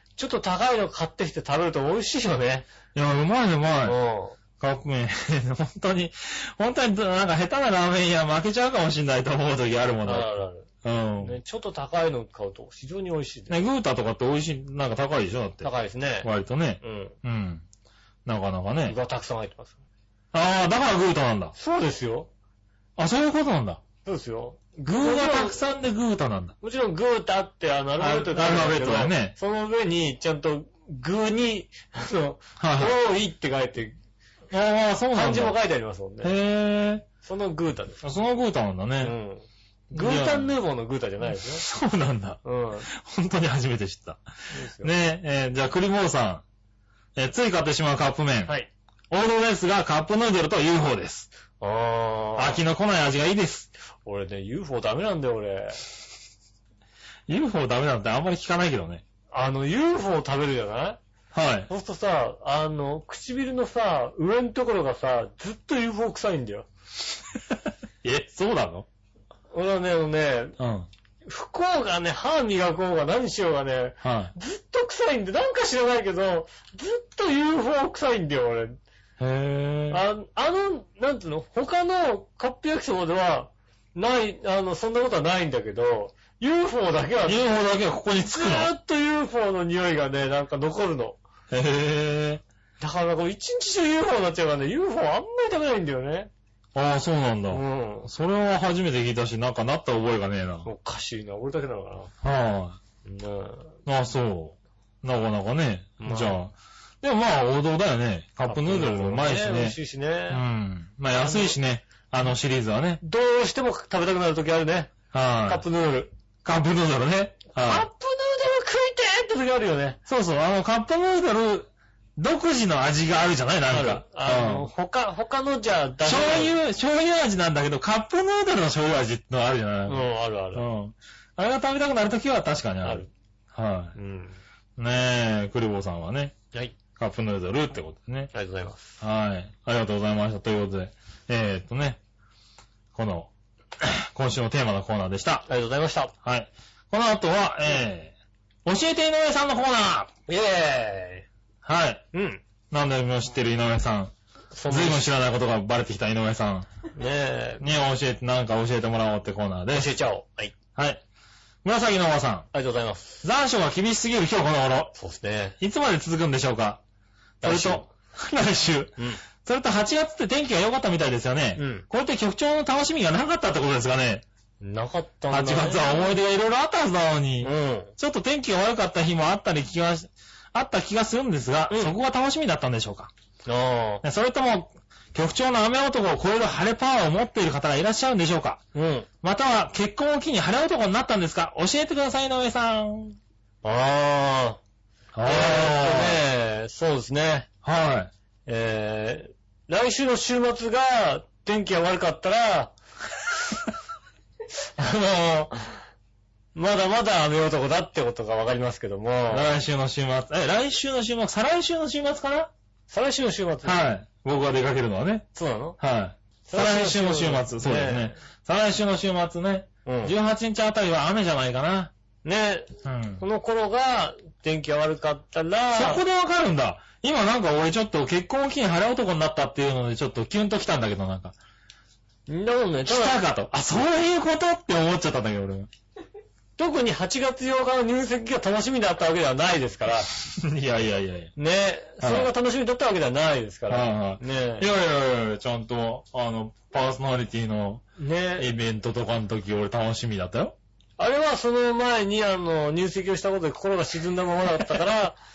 ちょっと高いの買ってきて食べると美味しいよね。い。いや、うまいうまい。うカップ麺、 本当に、本当に、なんか下手なラーメン屋負けちゃうかもしんないと思う時あるもん。あるの。あるあるうん。ね、ねちょっと高いの買うと非常に美味しいです。グータとかって美味しい、なんか高いでしょだって。高いですね。割とね。うん。うん。なかなかね具。がたくさん入ってます。ああ、だからグータなんだ。そうですよ。あ、そういうことなんだ。そうですよ。グーーががたたくくさんでグータなんだ。もちろんグータってあのアルファベットでアルファベットだねその上にちゃんとグーに、 あの、はいは多い。いって書いて、ああ、そうな漢ん字もだ。書いてありますもんね。へそのグータです。え。そのグータなんだうね。ん。グータンヌーボーのグータじゃないですそうなんだ。よ。うん。そう本当に初めて知った。ですよ。ねえ、えーじゃあ、クリボーさん。えーつい買ってしまうカップ麺。はい。王道ですが、カップヌードルと UFO です。あー。飽きの来ない味がいいです。俺ね、UFO ダメなんだよ、俺。 UFO ダメなんてあんまり聞かないけどね。あの、UFO 食べるじゃないはい。そうするとさ、あの、唇のさ、上のところがさ、ずっと UFO 臭いんだよ。え、そうなの俺はね、あのね、うん。不幸がね、歯磨こうが何しようがね、はい。ずっと臭いんで、なんか知らないけど、ずっと UFO 臭いんだよ、俺。へぇああの、なんつうの、他のカップ焼きそばでは、ない、あの、そんなことはないんだけど、UFO だけは、ー。ず UFO だけはここにつくのーっと UFO の匂いがね、なんか残るの。へぇー。だから、こう、一日中 UFO になっちゃうからね、UFO あんまり食べないんだよね。ああ、そうなんうだ。ん。それは初めて聞いたし、なんかなった覚えがねえな。おかしいな、俺だけなのかな。はうん。い。ああ、そう。なかなかねまあ。じゃあ。でもまあ、王道だよね。カカップヌードルもうまいし美ね味。しいしうね。ん。まあ、安いしね。あのシリーズはね。どうしても食べたくなるときあるね。カはップヌードル。い。カップヌードカッルね。はプヌードル食いてーってった時あるよね。そうそう、あの、カップヌードル、独自の味があるじゃないなんか。あの、うん他、他のじゃダメだ醤油、醤油味なんだけど、カップヌードルの醤油味ってのあるじゃない、うん、あるある。うん。あれが食べたくなるときは確かにああるる。。はうん。い。ねえ、クリボーさんはね、はい。ありカップヌードルってことですね。がとうございます。はい。ありがとうございました。ということで、えー、っとね、この、 今週のテーマのコーナーでした。ありがとうございました。はい。この後は、えー、教えて井上さんのコーナーイェはい。ーイうん。何でも知ってる井上さん。そんなずいにぶんね知らないことがバレてきた井上さんえ、に教えて、なんか教えてもらおうってコーナーで教す。えちゃおう。はい。はい。紫のおばさん。ありがとうございます。残暑が厳しすぎる今日この頃。そうですね。いつまで続くんでしょうかそれ来週と、来週。うん。それと8月って天気が良かったみたいですよね。うんこれって局長の楽しみがなかったってことですかね。なかった8んだ、ね。月は思い出がいろいろあったはずなのに、うん。ちょっと天気が悪かった日もあったり気がし、あった気がするんですが、うんそこが楽しみだったんでしょうか。ああ。ねそれとも、局長の雨男を超える晴れパワーを持っている方がいらっしゃるんでしょうか。うん。または、結婚を機に晴れ男になったんですか教えてください、井上さん。ああ。えーっえーっとね、そうですね。とねはい。えー、来週の週末が天気が悪かったら、 あのまだまだ雨男だってことがわかりますけども、 来週の週末、え、来週の週末、再来週の週末かな再来週の週末。はい。僕が出かけるのはね。そうなのはい。再来週の週末、そうですね。。再来週の週末ね、うん。 18日あたりは雨じゃないかな。ね、うん。この頃が天気が悪かったら、そこでわかるんだ。今なんか俺ちょっと結婚を機に腹男になったっていうのでちょっとキュンと来たんだけどなんか。だもんね、来たかと。あ、そういうことって思っちゃったんだけど俺。特に8月8日の入籍が楽しみだったわけではないですから、 いやいやいやいや。ね、それが楽しみだったわけではないですかはいら、はい。ねいやいやいや、ちゃんと、あの、パーソナリティのねイベントとかの時俺楽しみだったよ。あれはその前に、あの、入籍をしたことで心が沈んだままだった から、